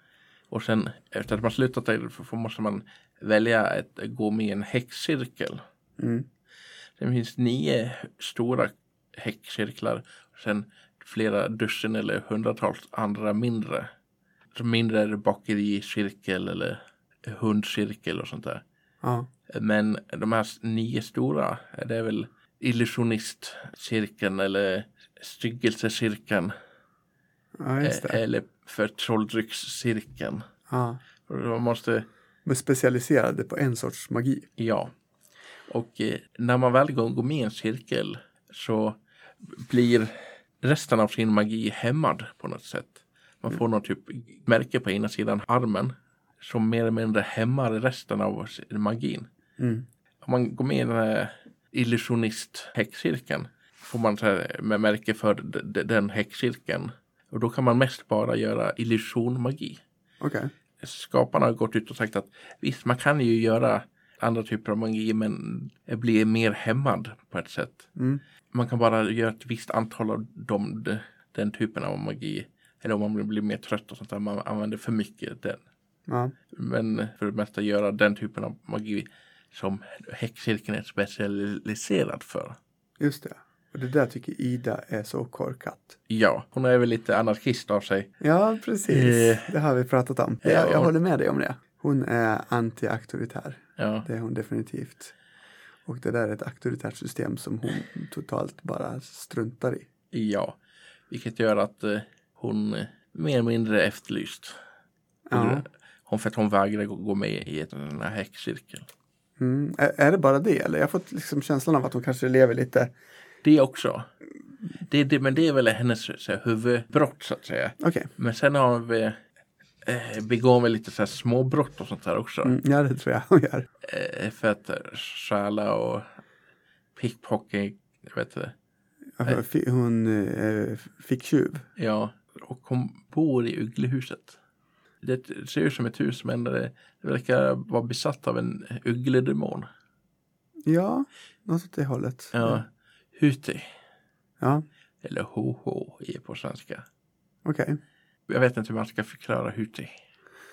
Och sen efter att man slutat där f- f- måste man välja att gå med i en häxcirkel. Mm. Det finns nio stora häckcirklar och sen flera dussin eller hundratals andra mindre. Så mindre är det bakericirkel eller hundcirkel och sånt där. Ja. Men de här nio stora, det är väl illusionistcirkeln eller styggelsecirkeln eh, ja, just det. eller för trolldryckscirkeln. Ja. Och Man måste Men specialiserade på en sorts magi. Ja. Och eh, när man väl går går med i en cirkel så blir resten av sin magi hämmad på något sätt. Man får något typ märke på ena sidan armen som mer eller mindre hämmar resten av sin- magin. Mm. Om man går med i den här illusionist-häxcirkeln får man så här med märke för d- d- den häxcirkeln. Och då kan man mest bara göra illusionmagi Okej. skaparna har gått ut och sagt att visst, man kan ju göra andra typer av magi, men bli mer hämmad på ett sätt. Mm. Man kan bara göra ett visst antal av dem, de- den typen av magi. Eller om man blir mer trött och sånt där, man använder för mycket den. Ja. Men för det mesta göra den typen av magi som häxcirkeln är specialiserad för. Just det. Och det där tycker Ida är så korkat. Ja, hon är väl lite anarkist av sig. Ja, precis. Det har vi pratat om. Ja, Jag, jag och- håller med dig om det. Hon är anti-auktoritär. Ja, Det är hon definitivt. Och det där är ett auktoritärt system som hon totalt bara struntar i. ja. vilket gör att eh, hon eh, mer eller mindre är efterlyst. Ja. Hon, för att hon vägrar gå- gå med i ett- den här häxcirkeln. Mm. Är, är det bara det eller? Jag har fått liksom känslan av att hon kanske lever lite. Det också. Det, det, men det är väl hennes så här, huvudbrott så att säga. Okej, Men sen har hon väl, eh, begår hon väl lite så här småbrott och sånt där också. mm. ja det tror jag hon gör. Eh, för att eh, stjäla och pickpocket, jag vet inte. Hon fi- Hon eh, fick tjuv. Ja, och hon bor i ugglehuset. Det ser ut som ett hus men det det verkar vara besatt av en uggledemon. Ja, något åt det hållet. Ja, Eh, Huti, ja. eller HH är på svenska. okej. Jag vet inte hur man ska förklara Huti.